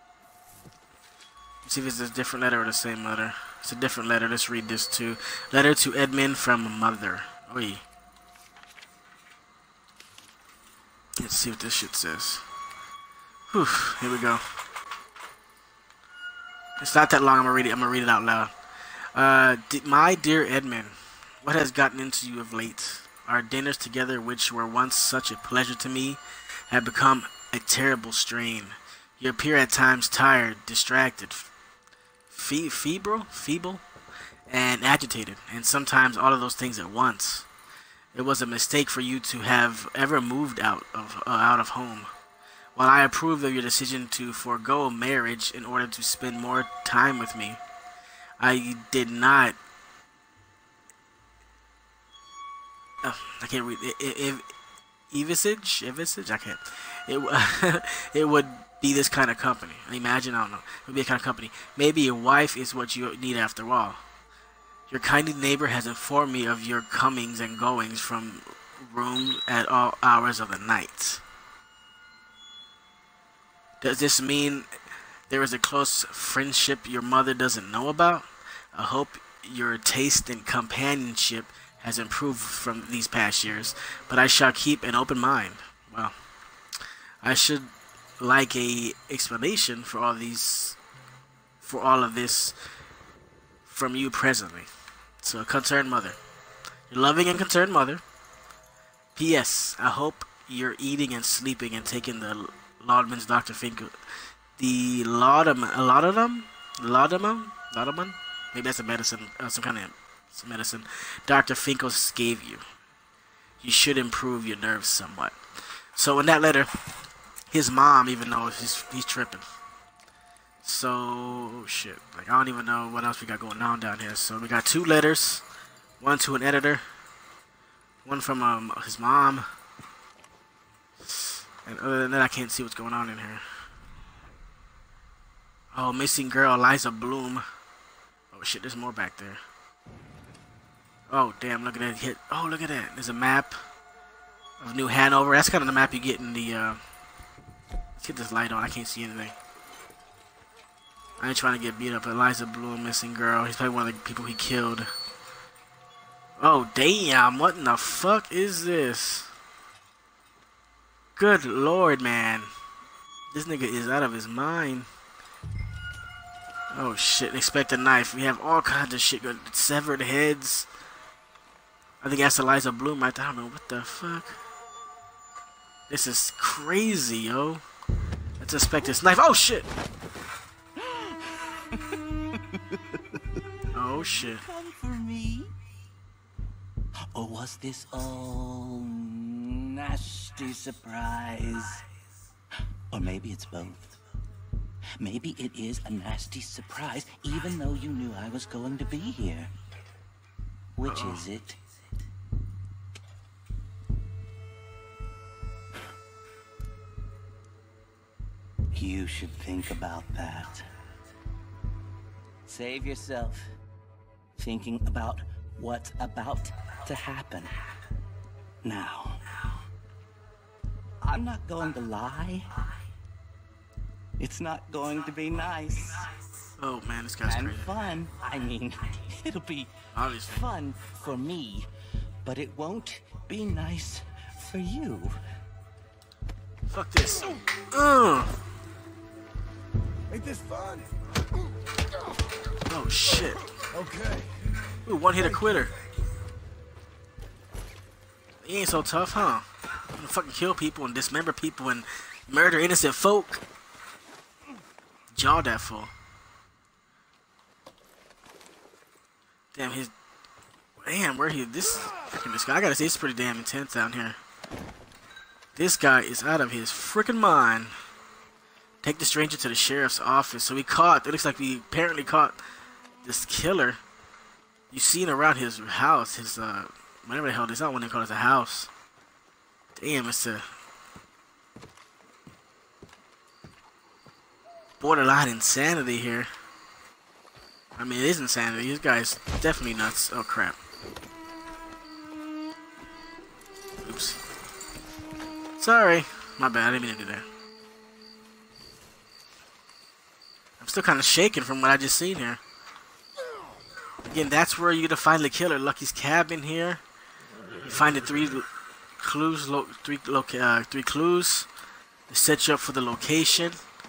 Let's see if it's a different letter or the same letter. It's a different letter. Let's read this too. Letter to Edmund from mother. Oi. Let's see what this shit says. Whew, here we go. It's not that long. I'm gonna read it. I'm gonna read it out loud. Uh, my dear Edmund, what has gotten into you of late? Our dinners together, which were once such a pleasure to me, have become a terrible strain. You appear at times tired, distracted, fe febrile, feeble, and agitated, and sometimes all of those things at once. It was a mistake for you to have ever moved out of uh, out of home. While I approve of your decision to forego marriage in order to spend more time with me, I did not. I can't read. If Evisage, Evisage, I can't. It it would be this kind of company. Imagine, I don't know, it would be a kind of company. Maybe a wife is what you need after all. Your kindly neighbor has informed me of your comings and goings from room at all hours of the night. Does this mean there is a close friendship your mother doesn't know about? I hope your taste in companionship has improved from these past years, but I shall keep an open mind. Well, I should like a explanation for all these for all of this from you presently. So, concerned mother. Your loving and concerned mother. P.S. I hope you're eating and sleeping and taking the Laudman's Dr. Finkel. The Laudaman, Laudanum? Laudaman? Laudaman? Maybe that's a medicine, uh, some kind of medicine Dr. Finkel's gave you. You should improve your nerves somewhat. So in that letter, his mom even knows he's, he's tripping. So, shit. Like, I don't even know what else we got going on down here. So, we got two letters. One to an editor. One from um, his mom. And other than that, I can't see what's going on in here. Oh, missing girl, Eliza Bloom. Oh shit, there's more back there. Oh, damn, look at that hit. Oh, look at that. There's a map of New Hanover. That's kind of the map you get in the, uh... Let's get this light on. I can't see anything. I ain't trying to get beat up. Eliza Bloom, missing girl. He's probably one of the people he killed. Oh, damn. What in the fuck is this? Good lord, man. This nigga is out of his mind. Oh, shit. Expect a knife. We have all kinds of shit. Severed heads. I think that's Eliza Bloom right there. I don't know what the fuck. This is crazy, yo. Let's inspect this knife. Oh, shit. oh shit. Come for me? Or was this all nasty surprise? Or maybe it's both. Maybe it is a nasty surprise, even though you knew I was going to be here. Which is it? You should think about that. Save yourself thinking about what's about to happen. Now, I'm not going to lie. It's not going to be nice Oh man, this guy's and crazy. fun. I mean, it'll be Obviously. fun for me, but it won't be nice for you. Fuck this. Ugh. Ain't this fun? Oh shit. Okay. Ooh, one hit a quitter. He ain't so tough, huh? I'm Gonna fucking kill people and dismember people and murder innocent folk. Jaw that fool. Damn, his. Damn, where he. This. Freaking this guy. I gotta say, it's pretty damn intense down here. This guy is out of his freaking mind. Take the stranger to the sheriff's office. So we caught. It looks like we apparently caught this killer. You seen around his house, his uh, whatever the hell it is. I don't want to call it a house. Damn, it's a borderline insanity here. I mean, it is insanity. This guy's definitely nuts. Oh crap. Oops. Sorry. My bad. I didn't mean to do that. I'm still kind of shaking from what I just seen here. Again, that's where you're gonna find the killer. Lucky's cabin here. You find the three clues, lo three loca uh, three clues to set you up for the location.